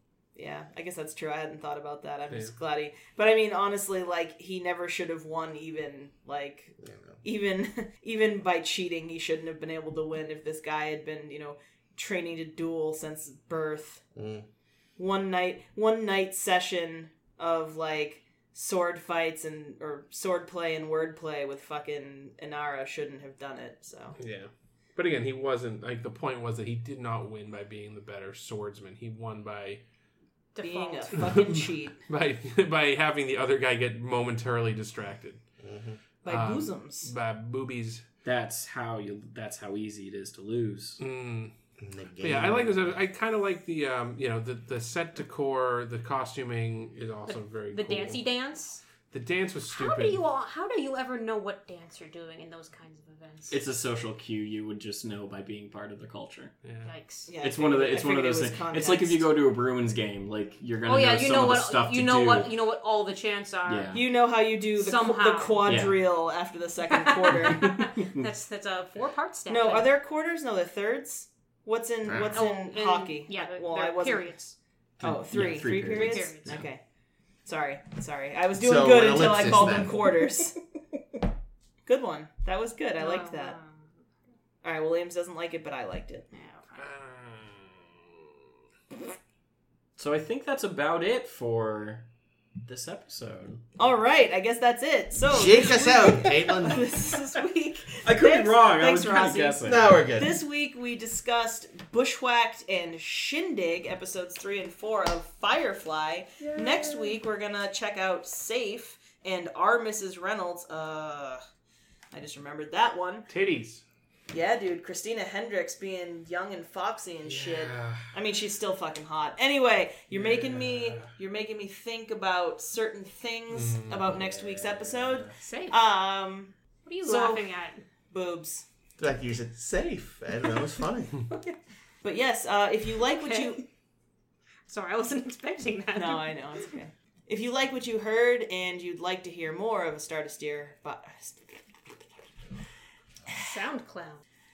yeah, I guess that's true. I hadn't thought about that. I'm Yeah. just glad he. But I mean, honestly, like he never should have won. Even like You know. even even by cheating, he shouldn't have been able to win if this guy had been you know training to duel since birth. Mm. One night, one night session of like sword fights and or sword play and word play with fucking Inara shouldn't have done it. So Yeah. But again, he wasn't like the point was that he did not win by being the better swordsman. He won by being a Default. fucking cheat by by having the other guy get momentarily distracted by Um, bosoms. by boobies. that's how you. That's how easy it is to lose. Mm. In the But yeah, I like game. this. I kind of like the um, you know, the the set decor, the costuming is also very The cool. dancey dance. The dance was How stupid. do you all? How do you ever know what dance you're doing in those kinds of events? It's a social cue you would just know by being part of the culture. yeah. Yikes. Yeah, I it's one of the. figured- I It's one of figured those it was things. It's like if you context. go to a Bruins game, like you're gonna Oh yeah, know you some know of what the stuff you to know do. what you know what all the chants are. Yeah. You know how you do the, qu- Somehow. the quadrille after the second quarter. that's that's a four part step. Hmm. no, are there quarters? No, the thirds. What's in Uh, what's Oh, in and- hockey? Yeah, well, they're I wasn't. periods. Oh, three, Yeah, three, three periods. periods. Periods, yeah. Okay, sorry, sorry. I was doing So, good an until I ellipsis called then. them quarters. good one. That was good. I Oh, liked that. All right, Williams doesn't like it, but I liked it. Um, yeah, okay. Uh, So I think that's about it for this episode. All right, I guess that's it. So Shake this us week- out, Caitlin. this is week. I could Thanks- be wrong. thanks, I was kind of Rossi. guessing. now we're good. This week we discussed Bushwhacked and Shindig, episodes three and four of Firefly. Next week we're gonna check out Safe and Our Mrs. Reynolds. Uh, I just remembered that one. Titties. Yeah, dude, Christina Hendricks being young and foxy and shit. I mean, she's still fucking hot. Anyway, you're making me you're making me think about certain things about next week's episode. Safe. Um, what are you so- laughing at? boobs. Like you said, safe. I don't know. It's funny. But yes, uh, if you like what Okay. you Sorry, I wasn't expecting that. No, I know. It's okay. If you like what you heard and you'd like to hear more of a Star to Steer, but Sound clown.